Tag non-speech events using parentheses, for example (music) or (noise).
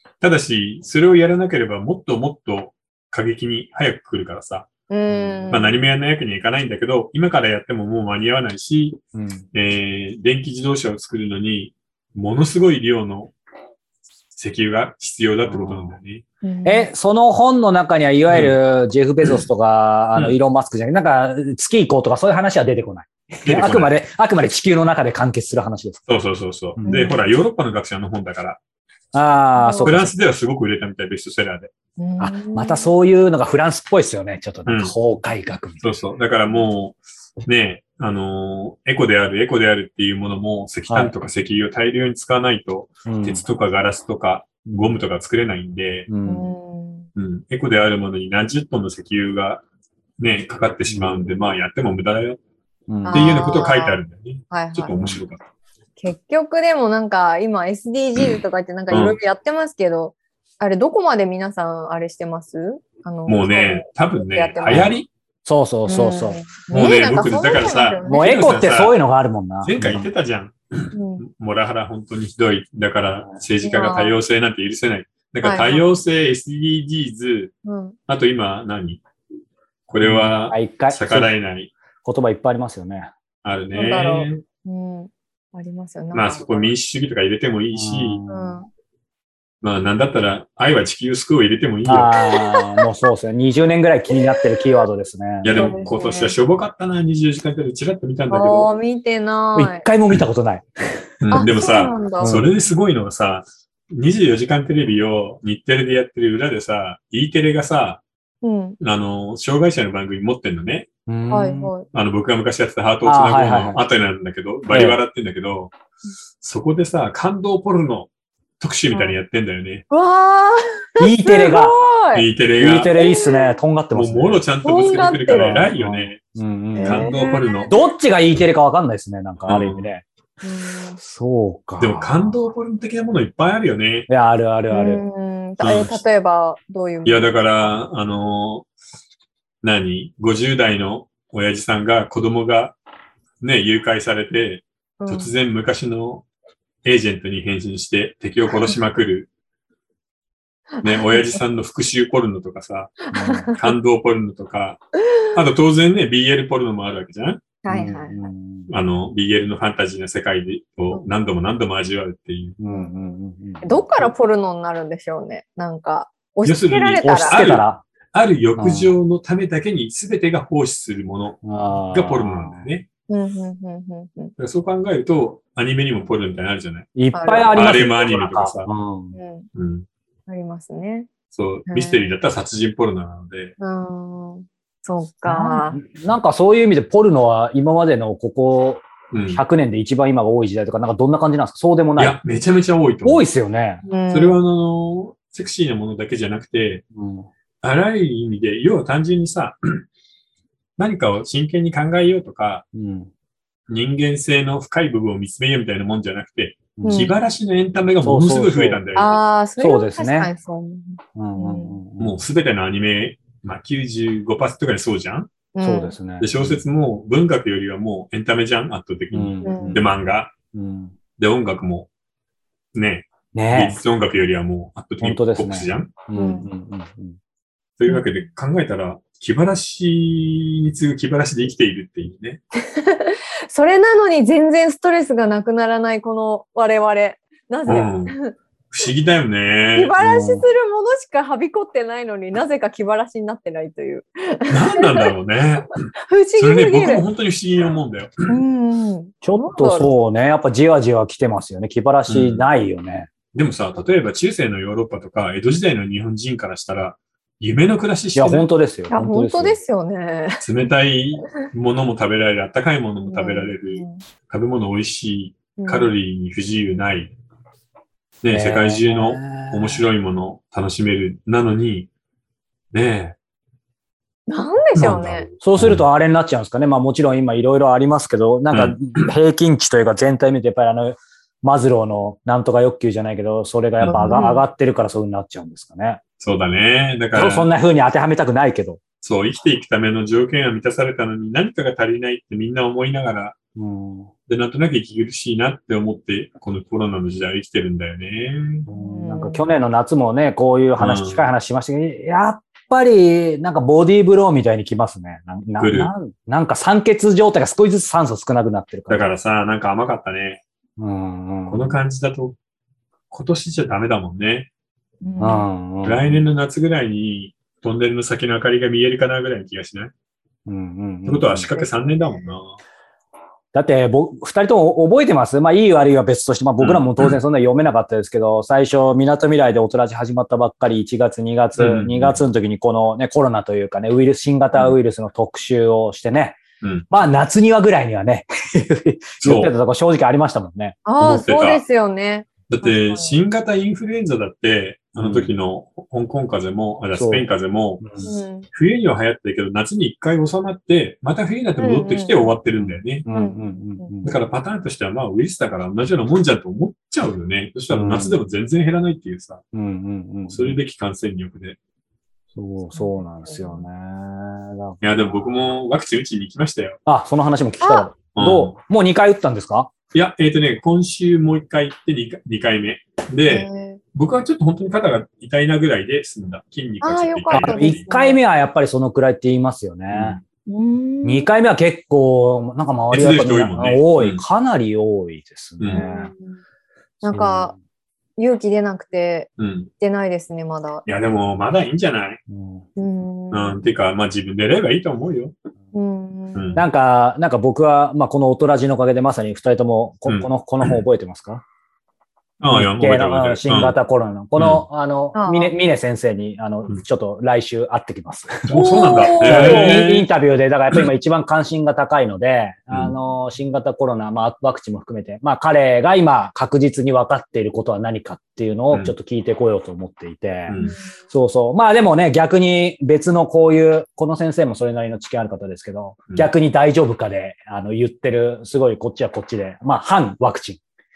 ただし、それをやらなければもっともっと過激に早く来るからさ、うん。まあ何もやらないわけにはいかないんだけど、今からやってももう間に合わないし、うん。えー電気自動車を作るのに、ものすごい量の石油が必要だってことなんだよね。うんえ、、その本の中には、いわゆる、ジェフ・ベゾスとか、あうの、んイーロン・マスクじゃなくて、なんか、月行こうとか、そういう話は出てこない。出てこないあくまで、あくまで地球の中で完結する話です。そうそうそうそうう。んで、ほら、ヨーロッパの学者の本だから、ああ、そうフかランスではすごく売れたみたい、ベストセラーで。うんあ、またそういうのがフランスっぽいですよね。ちょっとなんか崩壊学みたそいうそう。だからもう、ね、あのーエコである、エコであるっていうものも、石炭とか石油を大量に使わないと、な。うん鉄とかガラスとか、ゴムとか作れないんで、う。うんん。うん、エコであるものに何十トンの石油が、ね、かかってしまうんで、まあやっても無駄だようんっていうようなことを書いてあるんだよね。はいはいちょっと面白かった。結局でもなんか今 SDGs とか言ってなんかいろいろやってますけど、あれどこまで皆さんあれしてますあのもうね、多分やっね、てます流行りそうそうそうそう。もうねなん僕そうだからさなんですよねもうエコってそういうのがあるもんな。前回言ってたじゃん。うんモラハラ本当にひどい。だから政治家が多様性なんて許せない。だからはい多様性、SDGs、うんあと今何これはあ、一回。逆言らえない。葉いっぱいありますよね。あるなんだろね。うんありますよね。まあそこ民み主主義とか入れてもいいし、うん。まあなんだったら愛は地球を救うを入れてもいいよ。ああ、もうそうですね。20年ぐらい気になってるキーワードですね。いやでそうですもね今年はしょぼかったな、24時間テレビチラッと見たんだけあど。ー見てな一い。回も見たことない。うんでもさ、そうなんだうんそれですごいのがさ、24時間テレビを日テレでやってる裏でさ、E テレがさ、うん。あの、障害者の番組持ってんのね。はいうんはい。あの、僕が昔やってたハートをつなあはいはいぐはいの後になるんだけど、バリ笑ってんだけど、そこでさ、感動ポルノ特集みたいにやってんだよね。うわー E テレが、すごい E テレ E が。テレいいっすね。とんがってまもすう、ね。もろちゃんとぶつけてくるからとんがって偉いるよね。うんうんえ感動ポルノ。どっちが E テレかわかんないですね。なんかある意味ね。うんそうか。でも感動ポルノ的なものいっぱいあるよね。いや、あるあるある。うんあれ例えば、どういうものいや、だから、あの何 ?50 代の親父さんが子供がね、誘拐されて、うん突然昔のエージェントに変身して敵を殺しまく (laughs) る。ね、親父さんの復讐ポルノとかさ、感動ポルノとか、あと当然ね、BL ポルノもあるわけじゃんはいはい。うんあの、BL のファンタジーな世界を何度も何度も味わうっていう。うんうんうんうんうんどっからポルノになるんでしょうね。なんか、押し付けられた押しら。付けたら。ある浴場のためだけに全てが奉仕するもあのーがポルノなんだよね。うんうんうんうんうんだからそう考えると、アニメにもポルノみたいなのあるじゃないいっぱいありますあれもアニメとかさうんうんうん。ありますね。そうう、んミステリーだったら殺人ポルノなので、うん。そうか。なんかそういう意味でポルノは今までのここうん。い100年で一番今が多い時代とか、なんかどんな感じなんですかそうでもない。や、めちゃめちゃ多いと思う。多いっすよね。うんそれはあの、セクシーなものだけじゃなくて、うん。あらゆる意味で、要は単純にさ、 (clears throat) 何かを真剣に考えようとか、うん。人間性の深い部分を見つめようみたいなもんじゃなくて、うん気晴らしのエンタメがものすごい増えたんだよね。ああ、それはそうです確ねかにそう思うんうんうんもうすべてのアニメ、まあ、95%とかでそうじゃんう。。そうですすね。で、小説も文学よりはもうエンタメじゃん圧倒的うに。ん。うんで、漫画。うん。で、音楽も、ね、美ね術音楽よりはもう圧倒的に本ポ当ですねップスじゃん、え。うんうんうんうん。というわけで考えたら、気晴らしに次ぐ気晴らしで生きているっていうね。それなのに全然ストレスがなくならないこの我々。なぜ、うん。不思議だよ気ね晴。らしするものしかはびこってないのになぜか気晴らしになってないという。何なんだろうね。不思議すそぎれね、る。僕も本当に不思議に思うんだよ。うんうん。ちょっとそうね。やっぱじわじわ来てますよね。気晴らしないよね。でもさ、例えば中世のヨーロッパとか、江戸時代の日本人からしたら、夢の暮らししいや、てる本当ですよ。いや、本当ですすよね。冷たいものも食べられる、温かいものも食べられうる、ん食べ物美味しうんい、カロリーに不自由ない、ね、ね世界中の面い。白いもの楽しめる、なのに、ねなんえ。でしょなうんだろね。うそうする、とあれになっちゃうんですかね。まあもちろん今いろいろありますけど、なんか平均値というか全体見てやっぱりあの、マズローのなんとか欲求じゃないけど、それがやっぱ上が,、うん上がってるからそうになっちゃうんですかね。そうだね。だかそら、そんな風に当てはめたくないけど。そう、生きていくための条件は満たされたのに何かが足りないってみんな思いながら、うん。で、なんとなく息苦しいなって思って、このコロナの時代を生きてるんだよね。うんなんか去年の夏もね、こういう話、うん近い話しましたけど、やっぱり、なんかボディーブローみたいに来ますね。なんな来るなんなんか酸欠状態が少しずつ酸素少なくなってるかだら。からさ、なんか甘かったね。うんうん。この感じだと、今年じゃダメだもんね。うんうんうん、来年の夏ぐらいに、トンネルの先の明かりが見えるかなぐらいの気がしない、うんうんうんってことは仕掛け3年だもんな。だって、僕、二人とも覚えてますまあ、いい悪いは別として、まあ、僕らも当然そんな読めなかったですけど、最初、港未来で大人じ始まったばっかり、1月、2月、うん2月の時にこのね、コロナというかね、ウイルス、新型ウイルスの特集をしてね、うんまあ、夏にはぐらいにはね、言そっうてた。とこ正直ありましたもんね。ああ、思ってたそうですよね。だっ確かて、に新型インフルエンザだって、あの時の香港風邪も、あ、じゃあそうスペイン風邪も、うん冬には流行ったけど、夏に一回収まって、また冬になって戻ってきてうんう終んわってるんだよね。うんうんうんうんだからパターンとしては、まあ、ウイルスだから同じようなもんじゃんと思っちゃうよね。そしたら夏でも全然減らないっていうさ、うんうんうんそれべき感染力で。いそう、そうなんですよね。だや、でも僕もワクチン打ちに行きましたよ。あ、その話も聞きたいわ。うんどうもう2回打ったんですかいや、えっ、とね、今週もう一回行って2回 ,2 回目。で、へ僕はちょっと本当に肩が痛いなぐらいで済んだ。筋肉がちょっと痛あーいよかなったってでいすうね1回目はやっぱりそのくらいって言いますよね。ーうん2回目は結構、なんか周りはやっぱ別の人多いもんねあ多い、うんかなり多いですうね。うんなんか、勇気出なくてうん。出ないですね、まだ。いや、でも、まだいいんじゃないうん、うんうん。てか、まあ自分でやればいいと思うよ。うんうんなんか、なんか僕は、まあ、この大人じのおかげでまさに2人ともこ、うんこの、この本覚えてますかああ、いや、もう日覚系えてる覚のえてうるん新型コロナの、この、あのあ、あ峰峰先生に、あのう、んちょっと来週会ってきます。うんおそうなんだ。おーへインえタビューで、だからやっぱり今一番関心が高いので、うんあの、新型コロナ、まあ、ワクチンも含めて、まあ、彼が今確実に分かっていることは何かっていうのうをんちょっと聞いてこようと思っていて、うんそうそう。まあでもね、逆に別のこういう、この先生もそれなりの知見ある方ですけど、うん逆に大丈夫かで、あの、言ってる、すごいこっちはこっちで、まあ、反ワクチン。